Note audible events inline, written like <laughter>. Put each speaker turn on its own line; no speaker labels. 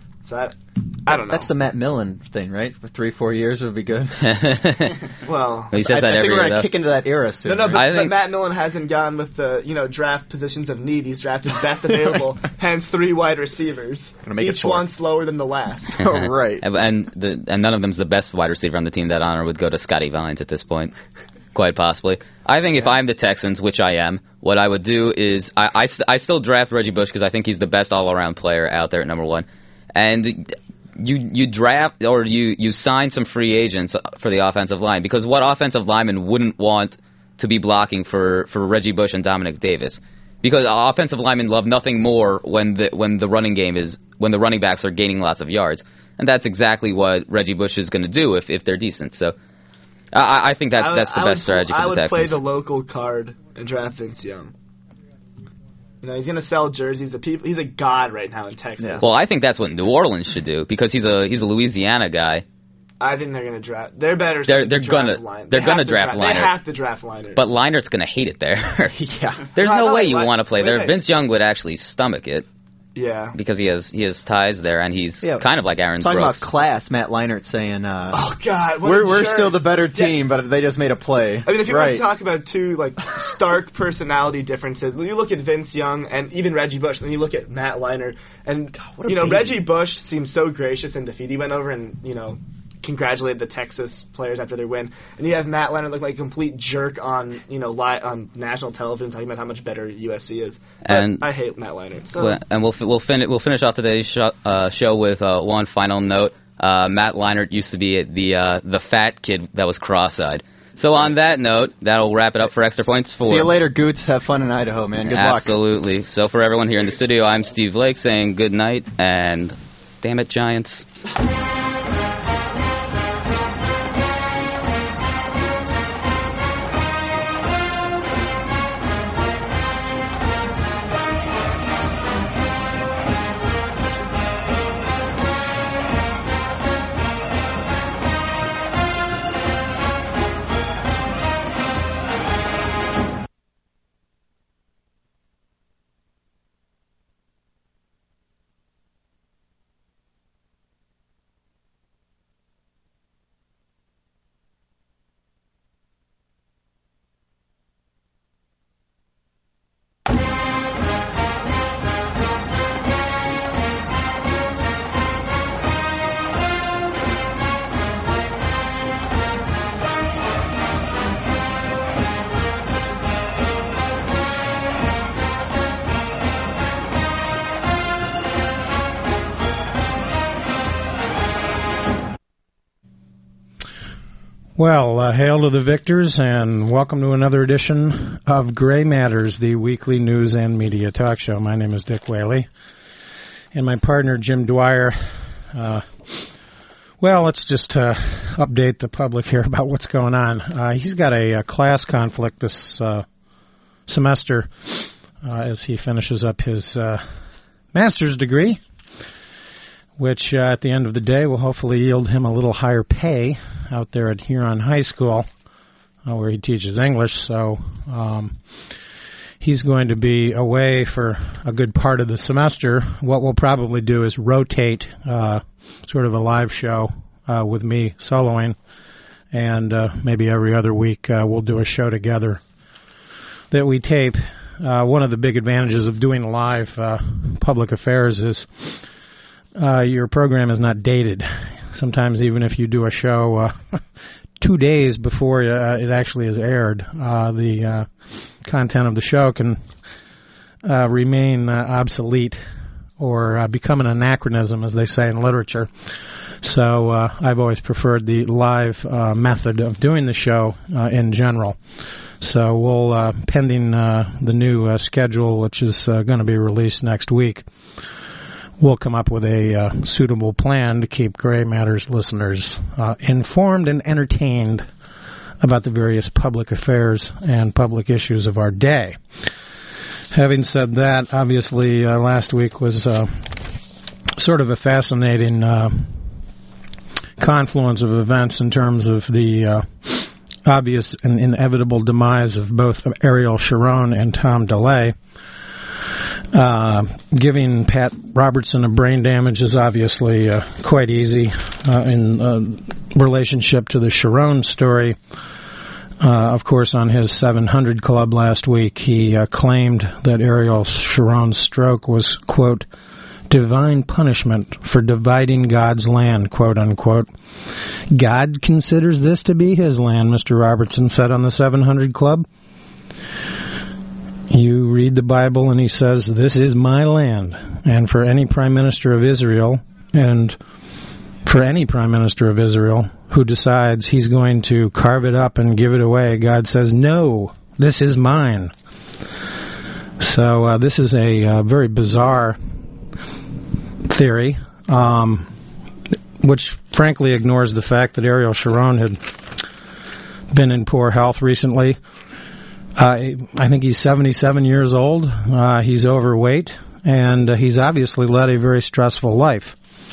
So I, I don't know.
That's the Matt Millen thing, right? For three, four years would be good. <laughs>
well,
he says
I,
that
I think
every
we're gonna
though.
kick into that era soon.
No, no,
right?
but,
I
but Matt Millen hasn't gone with the you know draft positions of need. He's drafted best <laughs> available, hence three wide receivers,
Gonna make it
each one slower than the last. <laughs>
Oh, right.
and and, the, and none of them's the best wide receiver on the team. That honor would go to Scottie Vines at this point, quite possibly. I think if I'm the Texans, which I am, what I would do is I, I, st- I still draft Reggie Bush because I think he's the best all-around player out there at number one, and you you draft or you you sign some free agents for the offensive line because what offensive lineman wouldn't want to be blocking for for Reggie Bush and Domanick Davis? Because offensive linemen love nothing more when the when the running game is when the running backs are gaining lots of yards, and that's exactly what Reggie Bush is going to do if if they're decent. So. I, I think that
I would-
that's the
I would-
best strategy for
I
the
would
Texans.
play the local card and draft Vince Young. You know, he's gonna sell jerseys. The people, he's a god right now in Texas.
Yeah.
well, I think that's what New Orleans should do because he's a he's a Louisiana guy.
I think they're gonna draft. They're better.
They're- they're
draft
gonna-
line.
they're
They
gonna
to
draft
They have to draft Leinart.
But Leinart's going to hate it there. <laughs>
yeah.
There's
No,
no way
wait,
you want to play
Wait,
there.
wait.
Vince Young would actually stomach it
yeah.
because he has he has ties there and he's
Yeah.
kind of like Aaron
Talking
Brooks.
about class, Matt Leinart saying, uh,
Oh God, what
"We're
a
we're
jerk.
still the better
Yeah.
team, but they just made a play."
I mean, if you
right.
want to talk about two like <laughs> stark personality differences, when you look at Vince Young and even Reggie Bush, and you look at Matt Leinart, and
what a
you know
baby.
Reggie Bush seems so gracious and defeat. He went over and you know congratulated the Texas players after their win, and you have Matt Leinart look like a complete jerk on you know li- on national television talking about how much better USC is. But
And-
I hate Matt Leinart. So
Well, and we'll fi- we'll fin- we'll finish off today's show, uh, show with uh, one final note. Uh, Matt Leinart used to be the uh, the fat kid that was cross-eyed. So on that note, that'll wrap it up for extra points for
See you later, Goots. Have fun in Idaho, man. Good luck.
Absolutely. So for everyone here in the studio, I'm Steve Lake saying good night and damn it, Giants.
Well, uh, hail to the victors, and welcome to another edition of Gray Matters, the weekly news and media talk show. My name is Dick Whaley, and my partner Jim Dwyer. Uh, well, let's just uh, update the public here about what's going on. Uh, he's got a, uh class conflict this uh, semester uh, as he finishes up his master's degree which at the end of the day will hopefully yield him a little higher pay out there at Huron High School, uh, where he teaches English. So um, he's going to be away for a good part of the semester. What we'll probably do is rotate uh, sort of a live show uh, with me soloing, and uh, maybe every other week uh, we'll do a show together that we tape. Uh, one of the big advantages of doing live uh, public affairs is uh, your program is not dated. Sometimes, even if you do a show uh, <laughs> two days before uh, it actually is aired, uh, the uh, content of the show can uh, remain uh, obsolete or become an anachronism, as they say in literature. So I've always preferred the live method of doing the show in general. So we'll, pending the new schedule, which is going to be released next week, we'll come up with a uh, suitable plan to keep Gray Matters listeners uh, informed and entertained about the various public affairs and public issues of our day. Having said that, obviously uh, last week was uh, sort of a fascinating uh, confluence of events in terms of the uh, obvious and inevitable demise of both Ariel Sharon and Tom DeLay. Uh, giving Pat Robertson a brain damage is obviously uh, quite easy uh, in uh, relationship to the Sharon story. Uh, of course, on his 700 Club last week, he uh, claimed that Ariel Sharon's stroke was, quote, divine punishment for dividing God's land, quote unquote. God considers this to be his land, Mr. Robertson said on the 700 Club. You read the Bible and he says, This is my land. And for any prime minister of Israel, and for any prime minister of Israel who decides he's going to carve it up and give it away, God says, No, this is mine. So uh, this is a uh, very bizarre theory, um, which frankly ignores the fact that Ariel Sharon had been in poor health recently. Uh, I think he's 77 years old. Uh, he's overweight, and uh, he's obviously led a very stressful life.